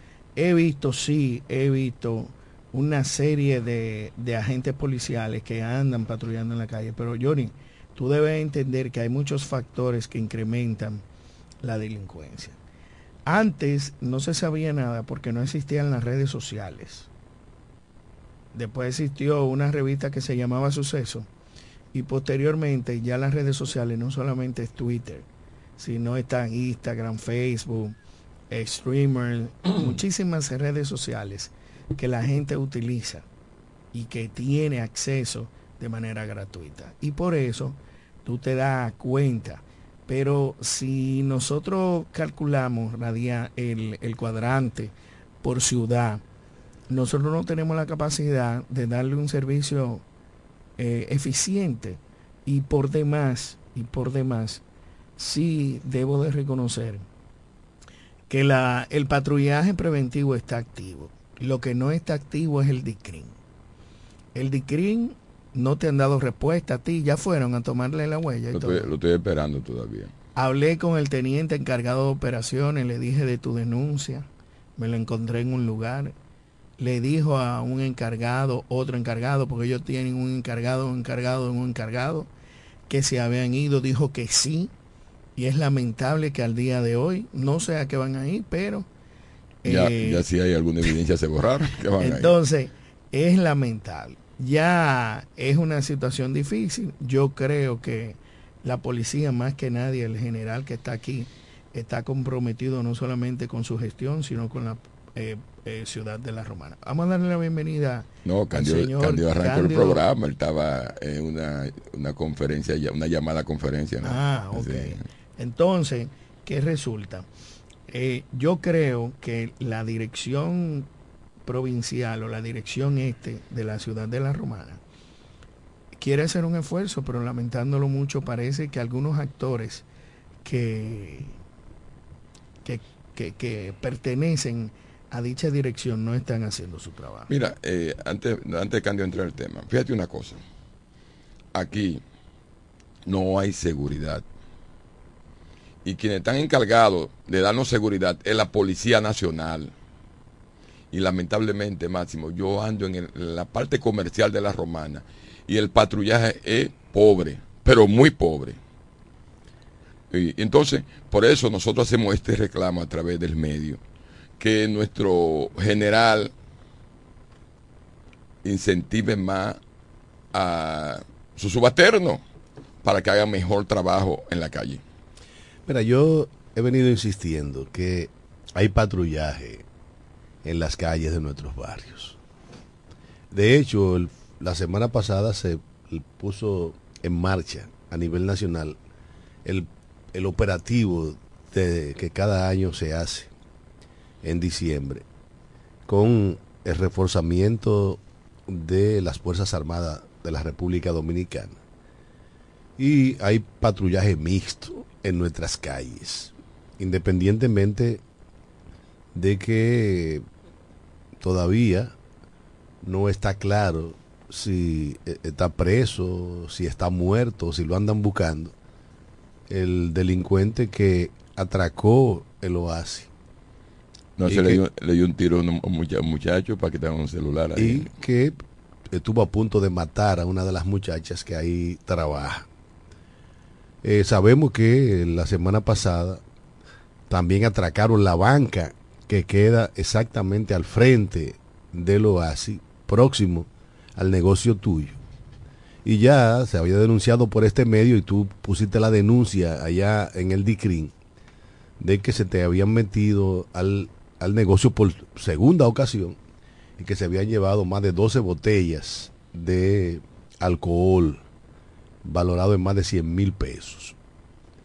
he visto, sí, he visto una serie de, de, agentes policiales que andan patrullando en la calle. Pero Johnny, tú debes entender que hay muchos factores que incrementan la delincuencia. Antes no se sabía nada porque no existían las redes sociales. Después existió una revista que se llamaba Suceso y posteriormente ya las redes sociales no solamente es Twitter, sino están Instagram, Facebook, streamers, muchísimas redes sociales que la gente utiliza y que tiene acceso de manera gratuita. Y por eso tú te das cuenta. Pero si nosotros calculamos el, el cuadrante por ciudad, nosotros no tenemos la capacidad de darle un servicio eh, eficiente y por demás, y por demás, sí debo de reconocer que la, el patrullaje preventivo está activo. Lo que no está activo es el DICRIN. El DICRIN no te han dado respuesta a ti, ya fueron a tomarle la huella. lo, Estoy, lo estoy esperando todavía. Hablé con el teniente encargado de operaciones, le dije de tu denuncia, me lo encontré en un lugar, le dijo a un encargado, otro encargado, porque ellos tienen un encargado, un encargado, un encargado, que se habían ido, dijo que sí, y es lamentable que al día de hoy, no sé a qué van a ir, pero... Ya, eh, ya si hay alguna evidencia se borrar. entonces, es lamentable. Ya es una situación difícil. Yo creo que la policía, más que nadie, el general que está aquí, está comprometido no solamente con su gestión, sino con la eh, eh, Ciudad de la Romana. Vamos a darle la bienvenida. No, Candido, señor Candido arrancó el programa, él estaba en una, una conferencia, una llamada conferencia. Ah, ok. Entonces, ¿qué resulta? Eh, yo creo que la dirección provincial o la dirección este de la ciudad de la Romana quiere hacer un esfuerzo, pero lamentándolo mucho, parece que algunos actores que, que, que, que pertenecen a dicha dirección no están haciendo su trabajo. Mira, eh, antes, antes de cambio entrar el tema, fíjate una cosa. Aquí no hay seguridad. Y quienes están encargados de darnos seguridad es la Policía Nacional. Y lamentablemente, Máximo, yo ando en, en la parte comercial de la Romana y el patrullaje es pobre, pero muy pobre. Y entonces, por eso nosotros hacemos este reclamo a través del medio que nuestro general incentive más a su subalterno para que haga mejor trabajo en la calle. Mira, yo he venido insistiendo que hay patrullaje en las calles de nuestros barrios. De hecho, la semana pasada se puso en marcha a nivel nacional el, el operativo que cada año se hace en diciembre con el reforzamiento de las Fuerzas Armadas de la República Dominicana. Y hay patrullaje mixto en nuestras calles, independientemente de que todavía no está claro si está preso, si está muerto, si lo andan buscando, el delincuente que atracó el oasis. No Y se le dio, le dio un tiro a un mucha- muchacho para que tenga un celular y ahí. que estuvo a punto de matar a una de las muchachas que ahí trabaja. Eh, sabemos que la semana pasada también atracaron la banca que queda exactamente al frente del oasis, próximo al negocio tuyo. Y ya se había denunciado por este medio y tú pusiste la denuncia allá en el DICRIN de que se te habían metido al, al negocio por segunda ocasión y que se habían llevado más de 12 botellas de alcohol valorado en más de 100 mil pesos.